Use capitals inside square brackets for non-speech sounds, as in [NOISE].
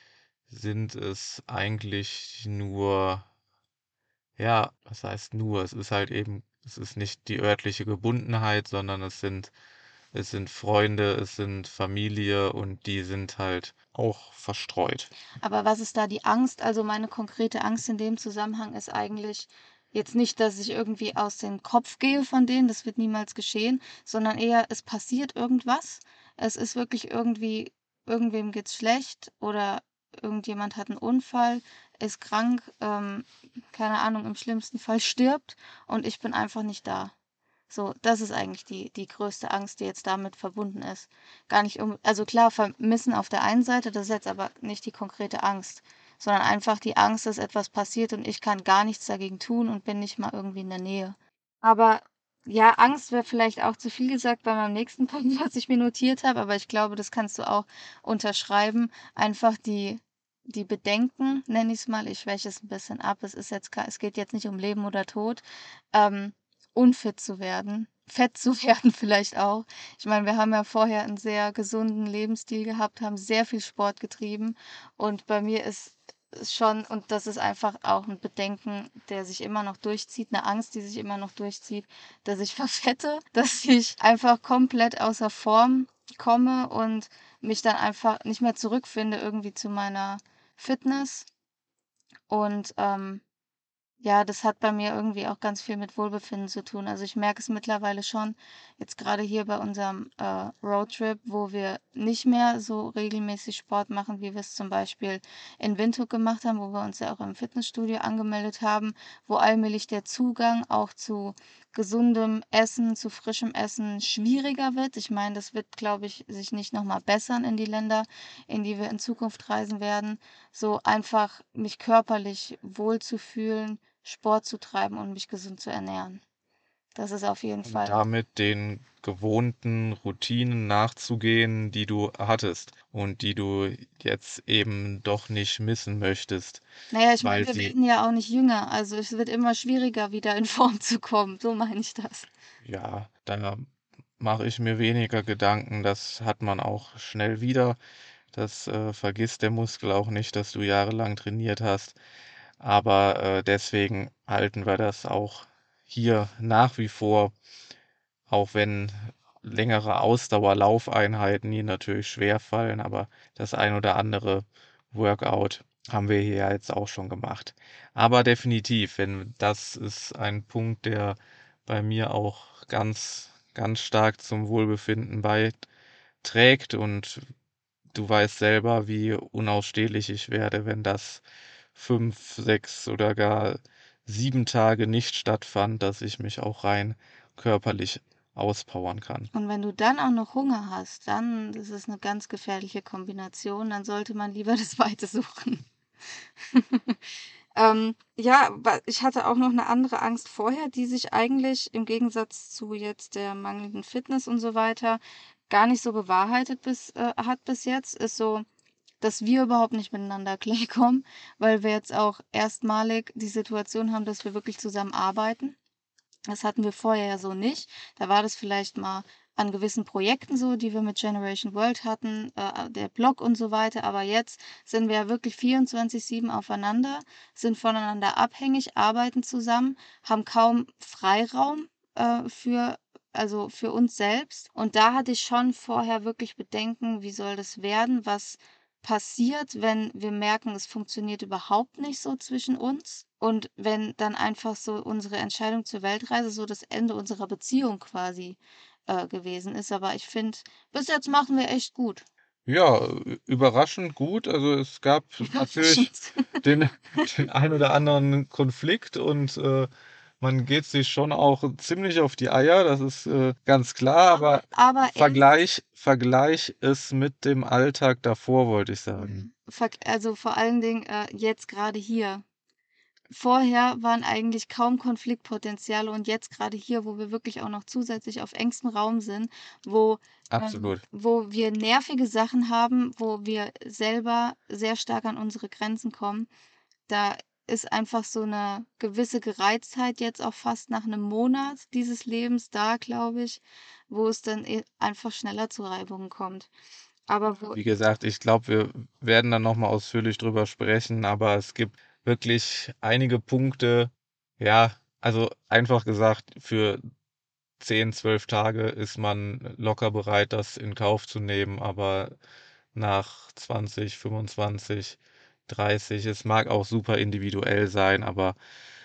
sind es eigentlich nur ja, was heißt nur? Es ist halt eben es ist nicht die örtliche Gebundenheit, sondern es sind es sind Freunde, es sind Familie und die sind halt auch verstreut. Aber was ist da die Angst? Also meine konkrete Angst in dem Zusammenhang ist eigentlich jetzt nicht, dass ich irgendwie aus dem Kopf gehe von denen, das wird niemals geschehen, sondern eher, es passiert irgendwas. Es ist wirklich irgendwie, irgendwem geht's schlecht oder irgendjemand hat einen Unfall, ist krank, ähm, keine Ahnung, im schlimmsten Fall stirbt und ich bin einfach nicht da. So, das ist eigentlich die, die größte Angst, die jetzt damit verbunden ist. Gar nicht um, also klar, vermissen auf der einen Seite, das ist jetzt aber nicht die konkrete Angst, sondern einfach die Angst, dass etwas passiert und ich kann gar nichts dagegen tun und bin nicht mal irgendwie in der Nähe. Aber ja, Angst wäre vielleicht auch zu viel gesagt bei meinem nächsten [LAUGHS] Punkt, was ich mir notiert habe, aber ich glaube, das kannst du auch unterschreiben. Einfach die, die Bedenken, nenne ich es mal, ich schwäche es ein bisschen ab. Es ist jetzt, es geht jetzt nicht um Leben oder Tod, ähm, unfit zu werden, [LAUGHS] fett zu werden vielleicht auch. Ich meine, wir haben ja vorher einen sehr gesunden Lebensstil gehabt, haben sehr viel Sport getrieben und bei mir ist schon, und das ist einfach auch ein Bedenken, der sich immer noch durchzieht, eine Angst, die sich immer noch durchzieht, dass ich [LAUGHS] verfette, dass ich einfach komplett außer Form komme und mich dann einfach nicht mehr zurückfinde irgendwie zu meiner Fitness. Und ähm, ja, das hat bei mir irgendwie auch ganz viel mit Wohlbefinden zu tun. Also ich merke es mittlerweile schon, jetzt gerade hier bei unserem äh, Roadtrip, wo wir nicht mehr so regelmäßig Sport machen, wie wir es zum Beispiel in Windhoek gemacht haben, wo wir uns ja auch im Fitnessstudio angemeldet haben, wo allmählich der Zugang auch zu gesundem Essen, zu frischem Essen schwieriger wird. Ich meine, das wird, glaube ich, sich nicht nochmal bessern in die Länder, in die wir in Zukunft reisen werden. So einfach mich körperlich wohlzufühlen Sport zu treiben und mich gesund zu ernähren. Das ist auf jeden Und Fall. damit den gewohnten Routinen nachzugehen, die du hattest und die du jetzt eben doch nicht missen möchtest, Naja, ich meine, wir werden ja auch nicht jünger. Also es wird immer schwieriger, wieder in [LAUGHS] Form zu kommen. So meine ich das. ja, da mache ich mir weniger Gedanken. Das hat man auch schnell wieder. Das äh, vergisst der Muskel auch nicht, dass du jahrelang trainiert hast. Aber äh, deswegen halten wir das auch hier nach wie vor, auch wenn längere Ausdauerlaufeinheiten hier natürlich schwer fallen, aber das ein oder andere Workout haben wir hier jetzt auch schon gemacht. Aber definitiv, wenn das ist ein Punkt, der bei mir auch ganz, ganz stark zum Wohlbefinden beiträgt und du weißt selber, wie unausstehlich ich werde, wenn das fünf, sechs oder gar sieben Tage nicht stattfand, dass ich mich auch rein körperlich auspowern kann. Und wenn du dann auch noch Hunger hast, dann das ist eine ganz gefährliche Kombination. Dann sollte man lieber [LAUGHS] das Weite suchen. [LAUGHS] ähm, ja, ich hatte auch noch eine andere Angst vorher, die sich eigentlich im Gegensatz zu jetzt der mangelnden Fitness und so weiter gar nicht so bewahrheitet bis, äh, hat bis jetzt, ist so, dass wir überhaupt nicht miteinander [LAUGHS] klarkommen, weil wir jetzt auch erstmalig die Situation haben, dass wir wirklich zusammen arbeiten. Das hatten wir vorher ja so nicht. Da war das vielleicht mal an gewissen Projekten so, die wir mit Generation World hatten, äh, der Blog und so weiter. Aber jetzt sind wir ja wirklich 24-7 aufeinander, sind voneinander abhängig, arbeiten zusammen, haben kaum Freiraum äh, für also für uns selbst. Und da hatte ich schon vorher wirklich Bedenken, wie soll das werden, was passiert, wenn wir merken, es funktioniert überhaupt nicht so zwischen uns und wenn dann einfach so unsere Entscheidung zur Weltreise so das Ende unserer Beziehung quasi äh, gewesen ist. Aber ich finde, bis jetzt machen wir echt gut. Ja, überraschend gut. Also es gab [LAUGHS] natürlich den, den ein oder anderen Konflikt und äh, man geht sich schon auch ziemlich auf die Eier, das ist äh, ganz klar, aber, aber, aber Vergleich, Vergleich ist mit dem Alltag davor, wollte ich sagen. Also vor allen Dingen äh, jetzt gerade hier. Vorher waren eigentlich kaum Konfliktpotenziale und jetzt gerade hier, wo wir wirklich auch noch zusätzlich auf engstem Raum sind, wo, ähm, wo wir nervige Sachen haben, wo wir selber sehr stark an unsere Grenzen kommen, da ist einfach so eine gewisse Gereiztheit jetzt auch fast nach einem Monat dieses Lebens da, glaube ich, wo es dann e einfach schneller zu Reibungen kommt. Aber Wie gesagt, ich glaube, wir werden dann noch mal ausführlich drüber sprechen, aber es gibt wirklich einige Punkte, ja, also einfach gesagt, für 10, 12 Tage ist man locker bereit, das in Kauf zu nehmen, aber nach 20, 25 30. Es mag auch super individuell sein, aber